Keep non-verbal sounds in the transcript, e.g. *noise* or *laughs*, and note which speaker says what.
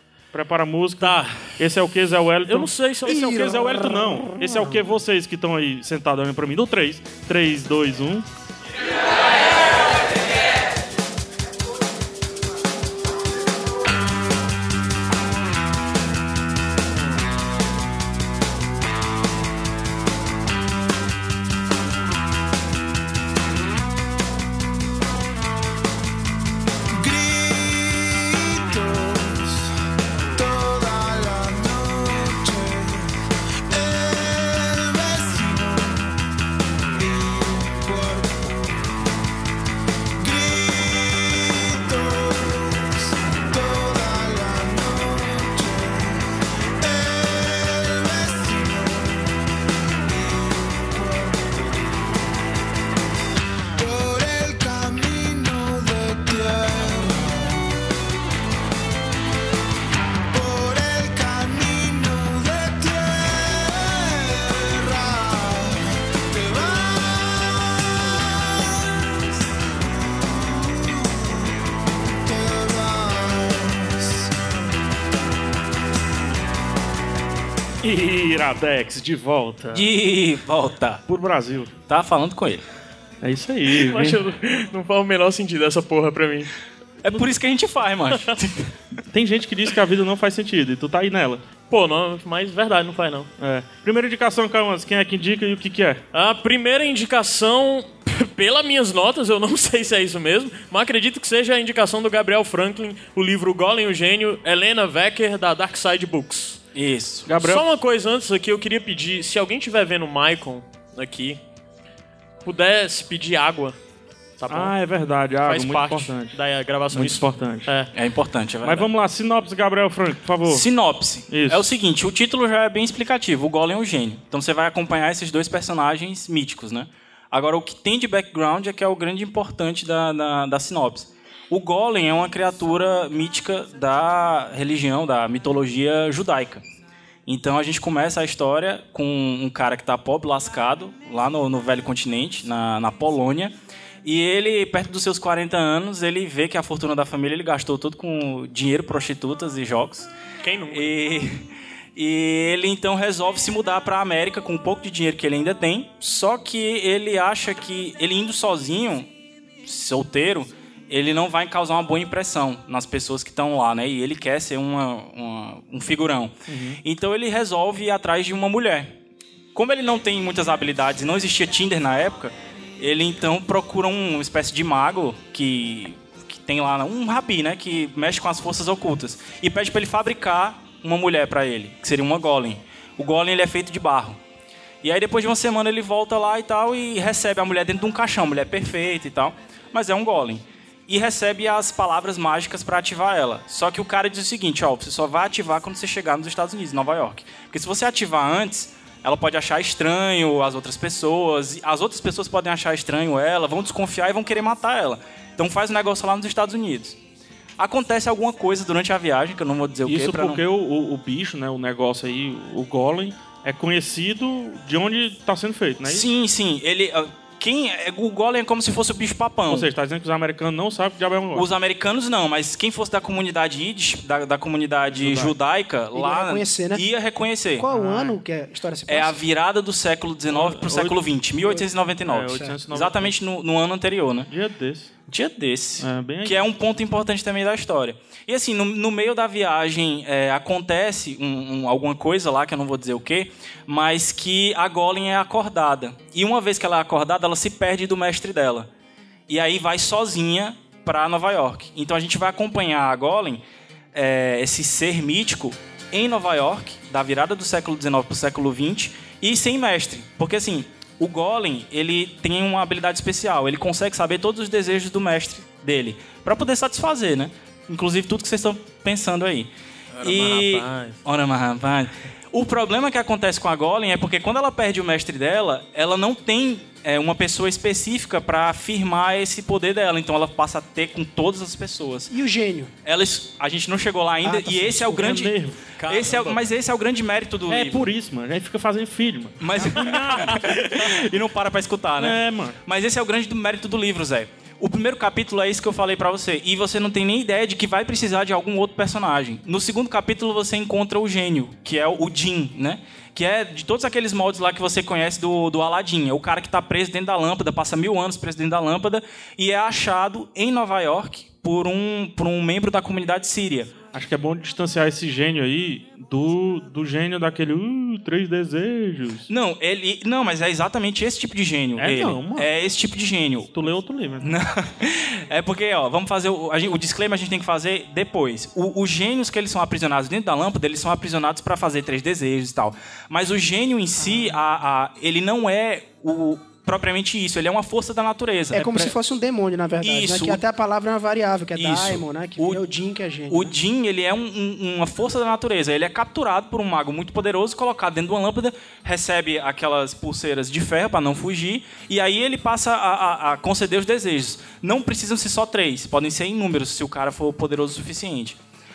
Speaker 1: Prepara a música.
Speaker 2: Tá.
Speaker 1: Esse é o que, Zé Wellington?
Speaker 2: Eu não sei se eu...
Speaker 1: Esse é o que, Zé Wellington, não. Esse é o que vocês que estão aí sentados olhando pra mim. No 3, 3, 2, 1.
Speaker 3: Gritos toda la noche, el vecino y un cuerpo. Gritos toda la noche, el vecino y un cuerpo. Por el camino de tierra. Por el camino de tierra te vas, te vas.
Speaker 1: Iradex, de volta.
Speaker 4: De volta.
Speaker 1: Por Brasil.
Speaker 4: Tá falando com ele.
Speaker 1: É isso *laughs* aí.
Speaker 2: Eu acho- não faz o menor sentido essa porra pra mim.
Speaker 4: É por isso que a gente faz, mano.
Speaker 1: Tem gente que diz que a vida não faz sentido e tu tá aí nela.
Speaker 2: Pô, não, mas verdade, não faz não.
Speaker 1: É. Primeira indicação, Camas, quem é que indica e o que que é?
Speaker 2: A primeira indicação, *laughs* pelas minhas notas, eu não *laughs* sei se é isso mesmo, mas acredito que seja a indicação do Gabriel Franklin, o livro Golem e o Gênio, Helena Wecker, da Dark Side Books.
Speaker 4: Isso.
Speaker 1: Gabriel.
Speaker 2: Só uma coisa antes aqui, eu queria pedir, se alguém estiver vendo o Maicon aqui, pudesse pedir água, tá bom?
Speaker 1: Ah, é verdade. Ah,
Speaker 2: Faz
Speaker 1: muito
Speaker 2: parte
Speaker 1: importante.
Speaker 2: da eh, gravação.
Speaker 1: Muito
Speaker 2: Isso-
Speaker 1: importante.
Speaker 2: É.
Speaker 4: É importante, é
Speaker 1: Mas
Speaker 4: verdade.
Speaker 1: vamos lá, sinopse, Gabriel Franco, por favor.
Speaker 4: Sinopse.
Speaker 1: Isso.
Speaker 4: É o seguinte, o título já é bem explicativo, o Golem é um gênio. Então você vai acompanhar esses dois personagens míticos, né? Agora, o que tem de background é que é o grande importante da, da, da sinopse. O Golem é uma criatura mítica da religião, da mitologia judaica. Então a gente começa a história com um cara que tá pobre, lascado, lá no, no velho continente, na, na Polônia. E ele, perto dos seus 40 anos, ele vê que a fortuna da família ele gastou tudo com dinheiro, prostitutas e jogos.
Speaker 2: Quem nunca?
Speaker 4: E, e ele então resolve se mudar para a América com um pouco de dinheiro que ele ainda tem. Só que ele acha que ele indo sozinho, solteiro, ele não vai causar uma boa impressão nas pessoas que estão lá, né? E ele quer ser uma- uma- um figurão.
Speaker 2: Uhum.
Speaker 4: Então ele resolve ir atrás de uma mulher. Como ele não tem muitas habilidades e não existia Tinder na época, ele então procura uma espécie de mago que, que tem lá um rabi, né? Que mexe com as forças ocultas. E pede pra ele fabricar uma mulher pra ele, que seria uma golem. O golem ele é feito de barro. E aí depois de uma semana ele volta lá e tal e recebe a mulher dentro de um caixão, mulher perfeita e tal, mas é um golem. E recebe as palavras mágicas pra ativar ela. Só que o cara diz o seguinte, ó, você só vai ativar quando você chegar nos Estados Unidos, em Nova York. Porque se você ativar antes, ela pode achar estranho as outras pessoas, e as outras pessoas podem achar estranho ela, vão desconfiar e vão querer matar ela. Então faz o negócio lá nos Estados Unidos. Acontece alguma coisa durante a viagem, que eu não vou dizer o que
Speaker 1: Isso
Speaker 4: pra não-
Speaker 1: porque o, o- o bicho, né, o negócio aí, o golem, é conhecido de onde está sendo feito, né?
Speaker 4: Sim, sim. Ele. ah, Quem, é- o Golem é como se fosse o bicho papão.
Speaker 1: Ou seja, está dizendo que os americanos não sabem que diabo é um
Speaker 4: Os americanos não, mas quem fosse da comunidade Yiddish, da, da comunidade judaica, lá
Speaker 5: ia reconhecer, né?
Speaker 4: ia reconhecer.
Speaker 5: Qual o ano que a história se passa?
Speaker 4: É a virada do século XIX para o século XX, 1899.
Speaker 1: É, 899.
Speaker 4: Exatamente no, no ano anterior, né?
Speaker 1: Dia desse.
Speaker 4: Dia desse.
Speaker 1: É, bem aí.
Speaker 4: que é um ponto importante também da história. E assim, no, no meio da viagem é, acontece um- um- alguma coisa lá, que eu não vou dizer o quê, mas que a Golem é acordada. E uma vez que ela é acordada, ela se perde do mestre dela. E aí vai sozinha para Nova York. Então a gente vai acompanhar a Golem, é, esse ser mítico, em Nova York, da virada do século XIX para o século XX, e sem mestre. Porque assim, o Golem, ele tem uma habilidade especial. Ele consegue saber todos os desejos do mestre dele. para poder satisfazer, né? Inclusive tudo que vocês estão pensando aí. Ora, e...
Speaker 2: mas rapaz.
Speaker 4: Ora, mas rapaz. O problema que acontece com a Golem é porque quando ela perde o mestre dela, ela não tem é, uma pessoa específica para afirmar esse poder dela. Então ela passa a ter com todas as pessoas.
Speaker 5: E o gênio?
Speaker 4: Ela, es- a gente não chegou lá ainda
Speaker 5: Ah, tá
Speaker 4: e
Speaker 5: certo.
Speaker 4: esse é o grande.
Speaker 1: nervo.
Speaker 4: Esse é, o- mas esse é o grande mérito do
Speaker 1: É
Speaker 4: livro.
Speaker 1: por isso, mano. A gente fica fazendo filho, mano.
Speaker 4: Mas *laughs* e não para pra escutar, né?
Speaker 1: É, mano.
Speaker 4: Mas esse é o grande do mérito do livro, Zé. O primeiro capítulo é isso que eu falei pra você, e você não tem nem ideia de que vai precisar de algum outro personagem. No segundo capítulo você encontra o gênio, que é o Jim, né? Que é de todos aqueles moldes lá que você conhece do, do Aladdin. É o cara que tá preso dentro da lâmpada, passa mil anos preso dentro da lâmpada, e é achado em Nova York por um, por um membro da comunidade síria.
Speaker 1: Acho que é bom distanciar esse gênio aí do, do gênio daquele. Uh, três desejos.
Speaker 4: Não, ele. Não, mas é exatamente esse tipo de gênio.
Speaker 1: É
Speaker 4: ele.
Speaker 1: não, mano.
Speaker 4: É esse tipo de gênio.
Speaker 1: Tu leu outro livro, né?
Speaker 4: Não. *laughs* É porque, ó, vamos fazer o, a gente- o disclaimer a gente tem que fazer depois. O- os gênios que eles são aprisionados dentro da lâmpada, eles são aprisionados pra fazer três desejos e tal. Mas o gênio em si,
Speaker 1: Ah.
Speaker 4: a- a- ele não é o propriamente isso, ele é uma força da natureza.
Speaker 5: É como
Speaker 4: pra-
Speaker 5: se fosse um demônio, na verdade.
Speaker 4: Isso.
Speaker 5: Né? Que até a palavra é uma variável, que é
Speaker 4: Isso.
Speaker 5: daimon, né? Que
Speaker 4: O-
Speaker 5: é o Jin, que é gênio.
Speaker 4: O
Speaker 5: né?
Speaker 4: Jin, ele é um- um- uma força da natureza. Ele é capturado por um mago muito poderoso, colocado dentro de uma lâmpada, recebe aquelas pulseiras de ferro para não fugir, e aí ele passa a, a- a conceder os desejos. Não precisam ser só três, podem ser inúmeros se o cara for poderoso o suficiente.